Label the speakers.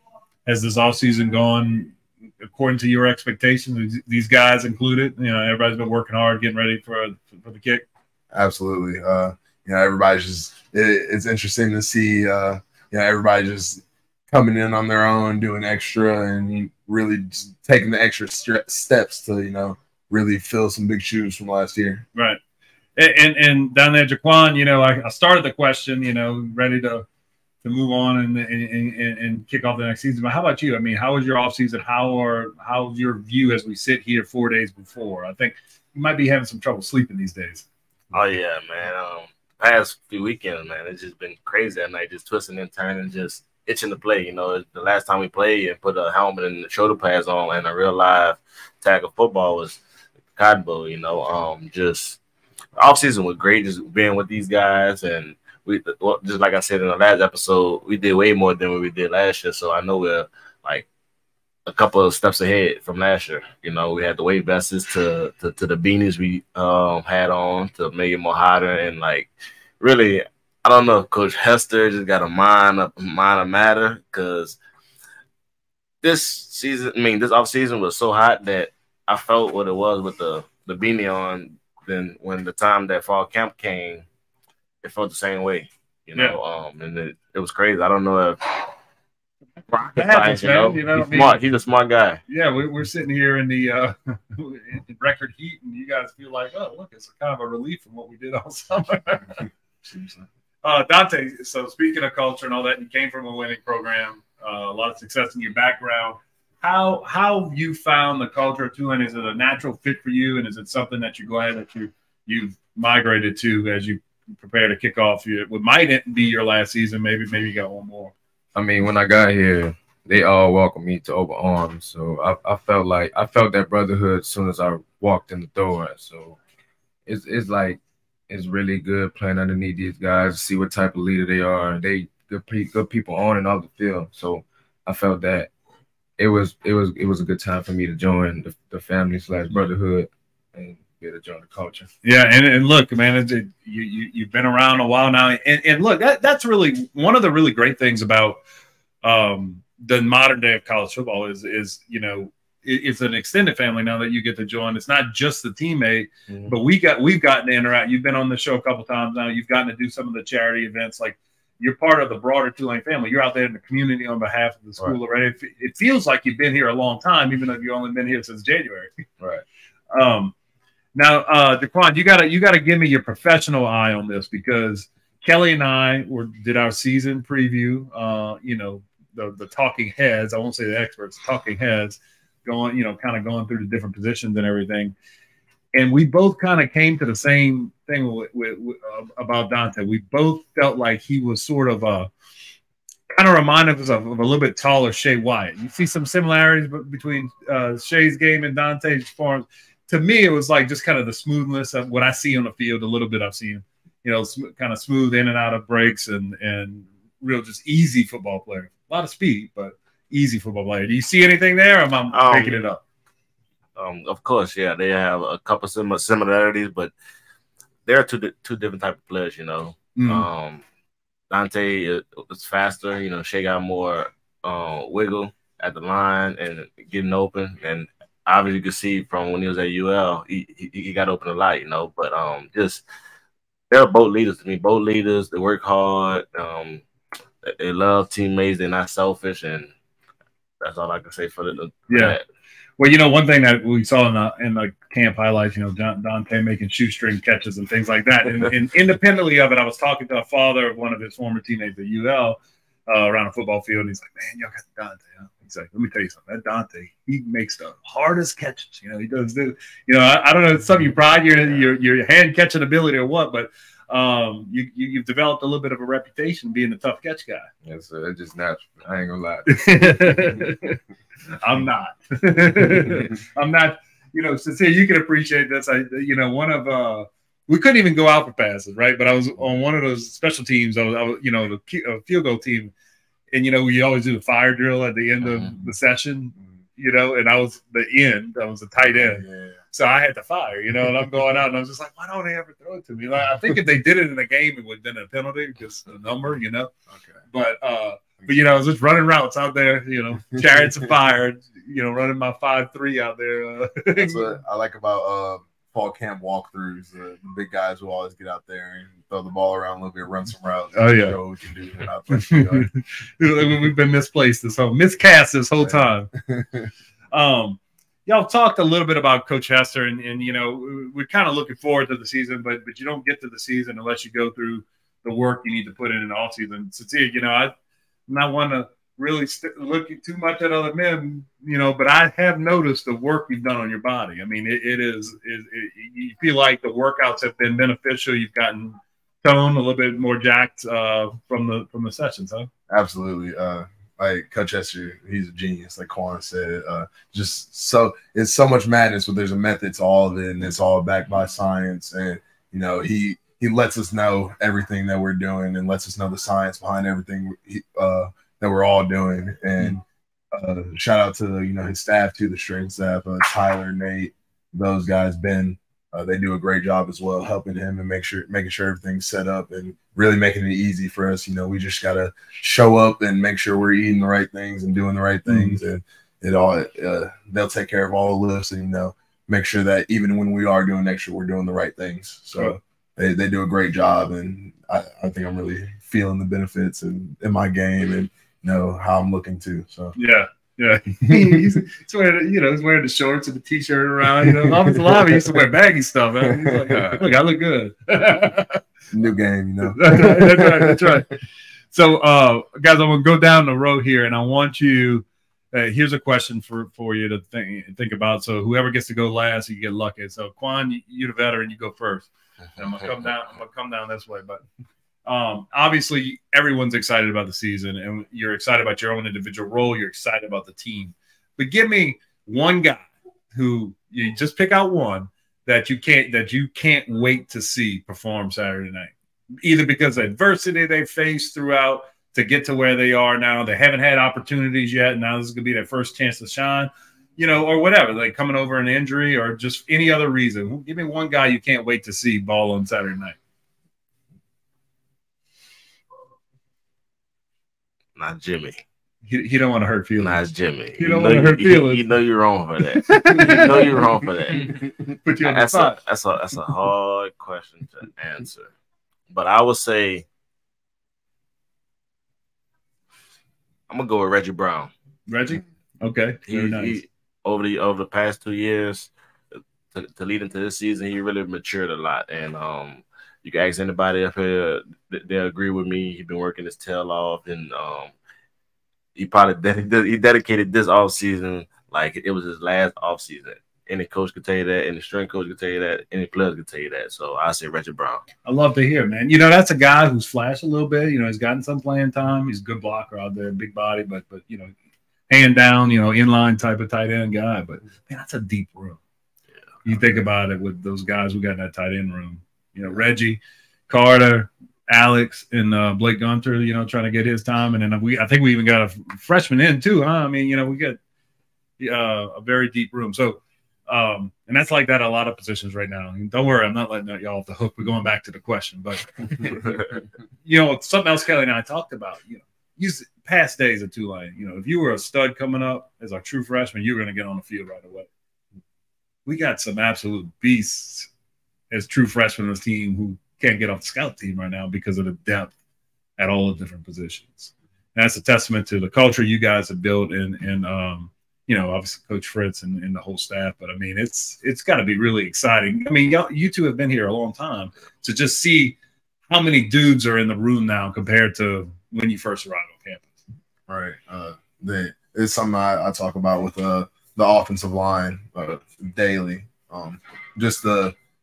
Speaker 1: has this off season gone according to your expectations? These guys included, you know, everybody's been working hard, getting ready for, for the kick.
Speaker 2: Absolutely. Uh, you know, everybody's just it, it's interesting to see uh, you know everybody just coming in on their own, doing extra, and really taking the extra steps to you know really fill some big shoes from last year.
Speaker 1: Right. And and down there, Jha'Quan, you know, I, I started the question, you know, ready to to move on and, and, and, and kick off the next season. But how about you? I mean, how was your off season? How are how's your view as we sit here four days before? I think you might be having some trouble sleeping these days.
Speaker 3: Oh yeah, man. Um, past few weekends, man, it's just been crazy at night, just twisting and turning, just itching to play. You know, the last time we played and put a helmet and shoulder pads on and a real live tackle football was Cotton Bowl. You know, um, just off season was great, just being with these guys and we just like I said in the last episode, we did way more than we did last year. So I know we're like a couple of steps ahead from last year. You know, we had the weight vests to, to, to the beanies we um, had on to make it more hotter and like really, I don't know Coach Hester just got a mind of mind of matter because this season, I mean, this off season was so hot that I felt what it was with the the beanie on. Then when the time that fall camp came, it felt the same way. You know, yeah. um, and it, it was crazy. I don't know if
Speaker 1: rocket happens, you know? You know
Speaker 3: he's smart. He's a smart guy.
Speaker 1: Yeah, we, are sitting here in the uh, in record heat, and you guys feel like, oh, look, it's kind of a relief from what we did all summer. uh, Dontae, so speaking of culture and all that, you came from a winning program, uh, a lot of success in your background. How how you found the culture of Tulane? Is it a natural fit for you, and is it something that you're glad that you you've migrated to as you prepare to kick off your what might be your last season? Maybe maybe you got one more.
Speaker 4: I mean, when I got here, they all welcomed me to open arms. So I, I felt like I felt that brotherhood as soon as I walked in the door. So it's it's like it's really good playing underneath these guys, see what type of leader they are. They good good people on and off the field. So I felt that it was it was it was a good time for me to join the, the family slash brotherhood and get to join the culture.
Speaker 1: Yeah, and, and look, man, it, it, you, you you've been around a while now, and, and look, that that's really one of the really great things about um, the modern day of college football is is you know it's an extended family now that you get to join. It's not just the teammate, mm-hmm. but we got we've gotten to interact. You've been on the show a couple times now. You've gotten to do some of the charity events. Like you're part of the broader Tulane family. You're out there in the community on behalf of the school right. already. It, feels like you've been here a long time, even though you've only been here since January.
Speaker 4: Right.
Speaker 1: Um, now, uh, Jha'Quan, you gotta you gotta give me your professional eye on this because Kelly and I were did our season preview. Uh, you know, the the talking heads. I won't say the experts, talking heads, going you know, kind of going through the different positions and everything. And we both kind of came to the same thing with, with, with uh, about Dontae. We both felt like he was sort of a kind of reminded us of, of, a little bit taller Shae Wyatt. You see some similarities between uh, Shae's game and Dontae's form to me, it was like just kind of the smoothness of what I see on the field. A little bit I've seen, you know, sm- kind of smooth in and out of breaks and and real just easy football player. A lot of speed, but easy football player. Do you see anything there? Or am I um, making it up?
Speaker 3: Um, of course, yeah, they have a couple sim- similarities, but they're two two different type of players. You know, mm-hmm. um, Dontae is faster. You know, Shae got more uh, wiggle at the line and getting open, and obviously you could see from when he was at UL, he, he, he got open a lot, you know. But um, just they're both leaders to me. Both leaders. They work hard. Um, they love teammates. They're not selfish, and that's all I can say for the
Speaker 1: yeah. That. Well, you know, one thing that we saw in the in the camp highlights, you know, Dontae making shoestring catches and things like that. And, and independently of it, I was talking to a father of one of his former teammates at UL uh, around a football field, and he's like, "Man, y'all got Dontae." Huh? He's like, let me tell you something. That Dontae, he makes the hardest catches. You know, he does do. You know, I, I don't know if some you pride your your your hand catching ability or what, but um, you, you have developed a little bit of a reputation being a tough catch guy.
Speaker 4: Yes, sir. It's just natural. I ain't gonna lie.
Speaker 1: I'm not. I'm not. You know, Sincere you can appreciate this. I, you know, one of uh, we couldn't even go out for passes, right? But I was on one of those special teams. I was, I was you know, the field goal team and you know we always do the fire drill at the end of mm-hmm. the session mm-hmm. you know and i was the end i was a tight end yeah. So i had to fire you know and i'm going out and i was just like why don't they ever throw it to me like i think if they did it in a game it would have been a penalty just a number you know
Speaker 4: okay
Speaker 1: but uh but you know i was just running routes out there you know chariots of fire you know running my five three out there
Speaker 2: uh, that's what i like about uh fall camp walkthroughs uh, the big guys will always get out there and throw the ball around a little bit, run some routes.
Speaker 1: Oh yeah, we can do. We've been misplaced this whole miscast this whole time. um, y'all talked a little bit about Coach Hester, and, and you know we're kind of looking forward to the season, but but you don't get to the season unless you go through the work you need to put in the off season. So, you know, I, I'm not one to really st- look too much at other men, you know, but I have noticed the work you've done on your body. I mean, it, it is, it, it, you feel like the workouts have been beneficial. You've gotten tone, a little bit more jacked uh, from the from the sessions, huh?
Speaker 2: Absolutely. Uh, like Coach he's a genius. Like Quan said, uh, just so it's so much madness, but there's a method to all of it, and it's all backed by science. And you know, he he lets us know everything that we're doing, and lets us know the science behind everything uh, that we're all doing. And uh, shout out to you know his staff to the strength staff, uh, Tyler, Nate, those guys, Ben uh, they do a great job as well, helping him and make sure making sure everything's set up and really making it easy for us. You know, we just gotta show up and make sure we're eating the right things and doing the right mm-hmm. things, and it all uh, they'll take care of all the lifts and you know make sure that even when we are doing extra, we're doing the right things. So they, they do a great job, and I, I think I'm really feeling the benefits and in, in my game and you know how I'm looking to. So
Speaker 1: yeah. Yeah, he's, he's, wearing you know he's wearing the shorts and the t-shirt around. You know, lineman he used to wear baggy stuff. Man. He's like, look, I look good.
Speaker 2: New game, you know.
Speaker 1: that's right. That's right. That's right. So, uh, guys, I'm gonna go down the road here, and I want you. Uh, here's a question for for you to think think about. So, whoever gets to go last, you get lucky. So, Quan, you, you're the veteran. You go first. And I'm gonna come down. I'm gonna come down this way, but um, obviously everyone's excited about the season, and you're excited about your own individual role. You're excited about the team, but give me one guy who you just pick out one that you can't that you can't wait to see perform Saturday night, either because of adversity they faced throughout to get to where they are now. They haven't had opportunities yet. Now this is gonna be their first chance to shine you know, or whatever, like coming over an injury or just any other reason. Give me one guy you can't wait to see ball on Saturday night.
Speaker 3: Not Jimmy.
Speaker 1: He, he don't want to hurt feelings.
Speaker 3: Not Jimmy.
Speaker 1: You don't want to hurt feelings.
Speaker 3: You know you're wrong for that. you know you're wrong for that.
Speaker 1: Put you on the
Speaker 3: That's a
Speaker 1: spot.
Speaker 3: that's a that's a hard question to answer. But I would say I'm gonna go with Reggie Brown.
Speaker 1: Reggie? Okay.
Speaker 3: He,
Speaker 1: Very nice.
Speaker 3: he over the over the past two years to, to lead into this season, he really matured a lot. And um, you can ask anybody up here, they'll agree with me. He's been working his tail off, and um, he probably ded- he dedicated this off season like it was his last off season. Any coach could tell you that, any strength coach could tell you that, any players could tell you that. So I say Reggie Brown.
Speaker 1: I love to hear, man. You know, that's a guy who's flashed a little bit. You know, he's gotten some playing time. He's a good blocker out there, big body, but but you know, hand down, you know, inline type of tight end guy. But man, that's a deep room. Yeah. You think about it with those guys we got in that tight end room. You know, Reggie, Carter, Alex, and uh, Blake Gunter. You know, trying to get his time, and then we I think we even got a freshman in too, huh? I mean, you know, we got uh, a very deep room. So. Um, and that's like that a lot of positions right now. And don't worry, I'm not letting y'all off the hook. We're going back to the question, but you know, something else Kelly and I talked about, you know, use past days of Tulane. You know, if you were a stud coming up as a true freshman, you were going to get on the field right away. We got some absolute beasts as true freshmen on this team who can't get off the scout team right now because of the depth at all the different positions. And that's a testament to the culture you guys have built and and um, you know, obviously Coach Fritz and, and the whole staff. But I mean, it's it's got to be really exciting. I mean, y'all, you two have been here a long time to just see how many dudes are in the room now compared to when you first arrived on campus.
Speaker 2: Right. Uh, it's something I, I talk about with uh, the offensive line uh, daily. Um, just the